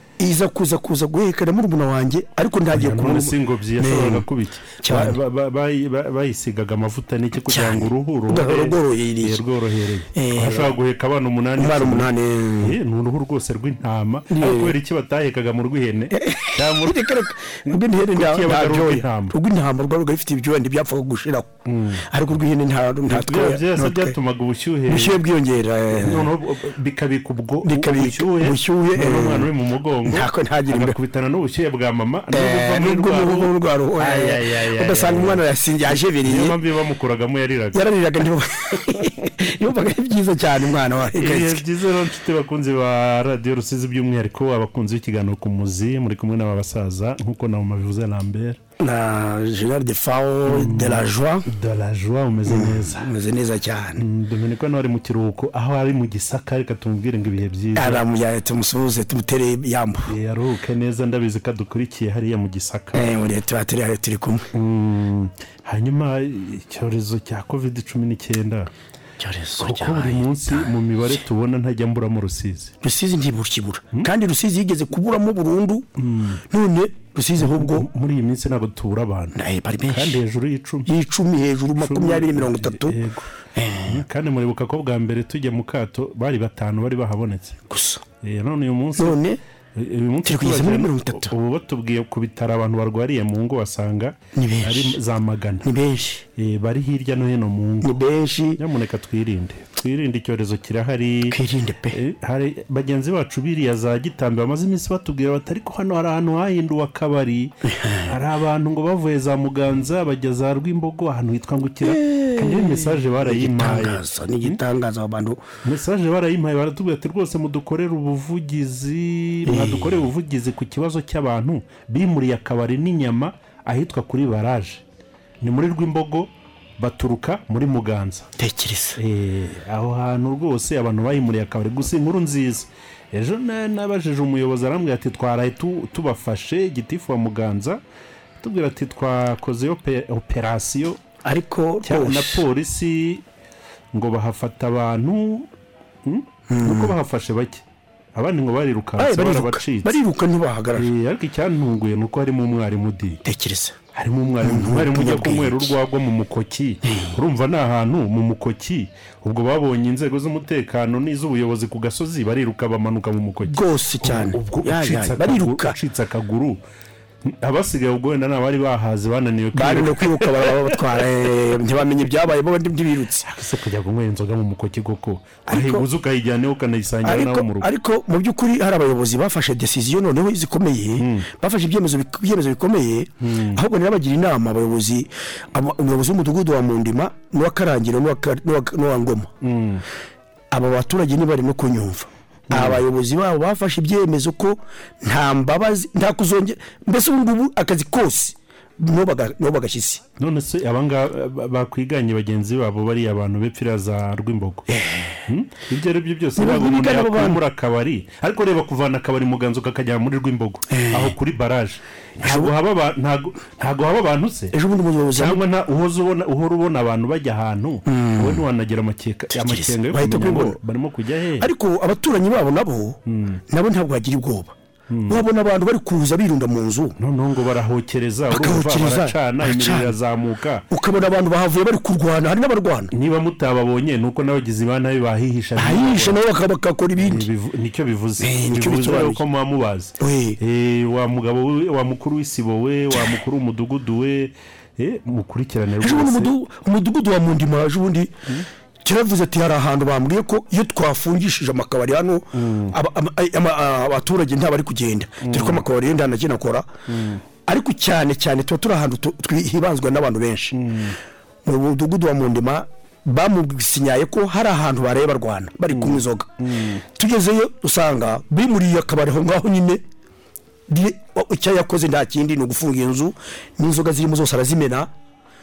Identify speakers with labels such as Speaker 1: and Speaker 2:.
Speaker 1: iza kuza kuza guherekana murumuna wanjye ariko ntagiye
Speaker 2: none
Speaker 1: kubona
Speaker 2: si ingobyi
Speaker 1: Ne.
Speaker 2: yashoboraga kuba iki
Speaker 1: Eh. Cyane.
Speaker 2: Ba- ba- ba- ba- bayisigaga amavuta n'iki kugira
Speaker 1: Cyane.
Speaker 2: ngo uruhu
Speaker 1: Ugahora rworohereye.
Speaker 2: rworohereye
Speaker 1: Eh,
Speaker 2: ashobora guheka abana umunani
Speaker 1: umwana
Speaker 2: icumi.
Speaker 1: umunani
Speaker 2: Eh, ni uruhu rwose rw'intama ariko kubera iki batahekaga mu rw'ihene
Speaker 1: Eh,
Speaker 2: cyangwa mu-
Speaker 1: reka reka ubwo intihene nta
Speaker 2: Kuki
Speaker 1: nta
Speaker 2: yabaga ari
Speaker 1: byoya
Speaker 2: urw'intama?
Speaker 1: urw'intama rwabaga rufite ibyoya ntibyafaga gushiraho ariko urw'ihene nta nta
Speaker 2: biriya Mm.
Speaker 1: twoya
Speaker 2: byose byatumaga ubushyuhe
Speaker 1: ubushyuhe bwiyongera eh.
Speaker 2: noneho bikabika ubwo
Speaker 1: Bikabika
Speaker 2: ubushyuhe
Speaker 1: ubushyuhe,
Speaker 2: noneho
Speaker 1: eh,
Speaker 2: umwana uri mu mugongo
Speaker 1: ntako ntagire imbeho.
Speaker 2: agakubitana n'ubushyuhe bwa mama
Speaker 1: Eh,
Speaker 2: n'ubuvamo
Speaker 1: nubwo
Speaker 2: rwa
Speaker 1: umuhungu
Speaker 2: ruhu.
Speaker 1: w'urwaro
Speaker 2: Ay, ay, ay, ay,
Speaker 1: ugasanga
Speaker 2: ay.
Speaker 1: umwana yasinze
Speaker 2: niyo
Speaker 1: yajebereye
Speaker 2: mpamvu iyo bamukuragamo yariraga
Speaker 1: yarariraga niba yumvaga ari byiza cyane umwana wa
Speaker 2: ibihe
Speaker 1: Hegetswe.
Speaker 2: byiza rero nshuti bakunzi ba radiyo rusizi by'umwihariko abakunzi b'ikiganiro ku muzi muri kumwe n'aba basaza nk'uko na mama bivuze lambert
Speaker 1: na general de fao de la joie
Speaker 2: de la joie umeze neza
Speaker 1: umeze neza cyane
Speaker 2: Mm, dominiko nawe ari mu kiruhuko aho ari mu gisaka reka tumubwire ngo ibihe byiza
Speaker 1: aramuyaye tumusuhuze tumutere yambo
Speaker 2: Eh, aruhuke neza ndabizi ko adukurikiye hariya mu gisaka
Speaker 1: Eh, buriya tuba turi hariya turi kumwe
Speaker 2: Mm, hanyuma icyorezo cya covid cumi n'icyenda
Speaker 1: icyorezo
Speaker 2: kuko buri munsi mu mibare tubona ntajya mburamo rusizi Hmm?
Speaker 1: rusizi ntibukibura kandi rusizi yigeze kuburamo burundu
Speaker 2: mm.
Speaker 1: none rusizi ahubwo
Speaker 2: muri iyi minsi ntabwo tubura abantu
Speaker 1: eh, bari
Speaker 2: kandi
Speaker 1: benshi
Speaker 2: hejuru y'icumi
Speaker 1: y'icumi hejuru makumyabiri mirongo itatu
Speaker 2: Yego. Eh. kandi muribuka ko bwa mbere tujya mu kato bari batanu bari bahabonetse
Speaker 1: gusa
Speaker 2: Eh, none uyu munsi Eh,
Speaker 1: none
Speaker 2: uyu munsi
Speaker 1: turi kugeza muri
Speaker 2: tubajyana-
Speaker 1: mirongo itatu.
Speaker 2: ubu batubwiye ku bitaro abantu barwariye mu ngo basanga
Speaker 1: Ni benshi.
Speaker 2: ari za magana
Speaker 1: ni benshi
Speaker 2: Eh, bari hirya no hino mu ngo
Speaker 1: ni benshi
Speaker 2: nyamuneka twirinde twirinde icyorezo kirahari
Speaker 1: twirinde pe
Speaker 2: Eh, hari bagenzi bacu biriya za gitambi bamaze iminsi batubwira bati ariko hano hari ahantu hahinduwe akabari hari abantu ngo bavuye za muganza bajya za rwimbogo ahantu hitwa ngukira iyi mesaje barayimpaye
Speaker 1: Eh, igitangaza ni igitangaza aba bantu
Speaker 2: mesaje barayimpaye baratubwira ati rwose mudukorere ubuvugizi mwadukorere ubuvugizi ku kibazo cy'abantu bimuriye akabari n'inyama ahitwa kuri baraje ni muri rwimbogo baturuka muri muganza
Speaker 1: tekereza
Speaker 2: Eh, aho hantu rwose abantu bahimuriye akabari gusa inkuru nziza ejo na- nabajije umuyobozi arambwira ati twaraye tu- tubafashe gitifu wa muganza tubwira ati twakoze ope- operasiyo
Speaker 1: ariko
Speaker 2: cya- na
Speaker 1: rwose
Speaker 2: polisi ngo bahafata abantu hmm? nuko bahafashe bake abandi ngo
Speaker 1: Ay,
Speaker 2: barirukanse
Speaker 1: bariruka
Speaker 2: barabacitse
Speaker 1: bariruka ntibahagarara
Speaker 2: Eh, ariko icyantunguye ni uko harimo umwarimu di
Speaker 1: tekereza
Speaker 2: harimo umwarimu umwarimu ujya
Speaker 1: ubwenge.
Speaker 2: kunywera urwagwa mu mukoki
Speaker 1: Eh.
Speaker 2: urumva ni ahantu mu mukoki ubwo babonye inzego z'umutekano n'iz'ubuyobozi ku gasozi bariruka bamanuka mu mukoki
Speaker 1: rwose cyane
Speaker 2: ubwo
Speaker 1: Ya, ya,
Speaker 2: ucitse akaguru,
Speaker 1: bariruka
Speaker 2: ucitse akaguru abasigaye ubwo wenda nabari bahaze bananiwe
Speaker 1: bari no
Speaker 2: kwiruka
Speaker 1: kwiruka barabatwara eh, ntibamenye ibyabaye bo ntibirutse
Speaker 2: ese kujya kunywera inzoga mu mukoki koko
Speaker 1: Ariko-
Speaker 2: urahiguza ukayijyanaho ukanayisangira
Speaker 1: ariko
Speaker 2: nawe mu rugo
Speaker 1: ariko mu by'ukuri hari abayobozi bafashe decision noneho zikomeye
Speaker 2: Hmm.
Speaker 1: bafashe ibyemezo bik- ibyemezo bikomeye ahubwo nirabagira inama abayobozi ama- umuyobozi w'umudugudu wa Mundima n'uwa Karangiro n'uwa Ka- n'uwa n'uwa Ngoma
Speaker 2: Hmm.
Speaker 1: aba baturage ntibari no kunyumva abayobozi babo bafashe ibyemezo ko nta mbabazi nta kuzongera mbese ubu ngubu akazi kose nibo baga- nibo bagashyitsi
Speaker 2: none se abangaba ba- bakwiganye bagenzi babo bariya abantu bepfira za rwimbogo
Speaker 1: Eh.
Speaker 2: Hmm? ibyo ari byo byose
Speaker 1: Nibo
Speaker 2: yaba umuntu
Speaker 1: bigana abo bantu.
Speaker 2: yakwimura akabari ariko reba kuvana akabari muganza ukakajyana muri rwimbogo
Speaker 1: Eh.
Speaker 2: aho kuri baraje ntabwo haba aba- ntago- ntago haba abantu se
Speaker 1: ejo bundi umuyobozi
Speaker 2: cyangwa nta- uhoza ubona- uhora ubona abantu bajya ahantu wowe ntiwanagira amakeka- amakenga
Speaker 1: Hmm.
Speaker 2: yo
Speaker 1: bahita
Speaker 2: kumenya ngo
Speaker 1: kwibona.
Speaker 2: barimo kujya he
Speaker 1: ariko abaturanyi babo nabo
Speaker 2: Hmm.
Speaker 1: nabo ntabwo bagira ubwoba babona abantu bari kuza birunda mu nzu
Speaker 2: noneho ngo barahokereza urumva
Speaker 1: Bagahokereza,
Speaker 2: baracana imiriro
Speaker 1: baracana.
Speaker 2: irazamuka
Speaker 1: ukabona abantu bahavuye bari kurwana hari n'abarwana
Speaker 2: niba mutababonye ni uko n'abagizi ba nabi bahihisha
Speaker 1: ahishe nabo baka- bakakora ibindi
Speaker 2: Bivu- nicyo bivuze
Speaker 1: Eh, nicyo
Speaker 2: bivuze
Speaker 1: bisobanuye.
Speaker 2: ko muba mubazi
Speaker 1: We.
Speaker 2: Eh, wa mugabo we wa mukuru w'isibo we wa mukuru w'umudugudu we eh, mukurikirane
Speaker 1: ejo bundi
Speaker 2: rwose
Speaker 1: umudu- umudugudu wa mundima ejo bundi kiravuze ati hari ahantu bambwiye ko iyo twafungishije amakabari hano aba- ama- ay- ama- a- abaturage nta bari kugenda dore ko amakabari yenda nagenda akora ariko cyane cyane tuba turi ahantu tu- twi- hibanzwa n'abantu benshi mu mudugudu wa mundima bamusinyaye ko hari ahantu bareba barwana bari kunywa inzoga tugezeyo usanga bimuriye akabari aho ngaho nyine di- wa- icyo yakoze nta kindi ni ugufunga inzu n'inzoga zirimo zose arazimena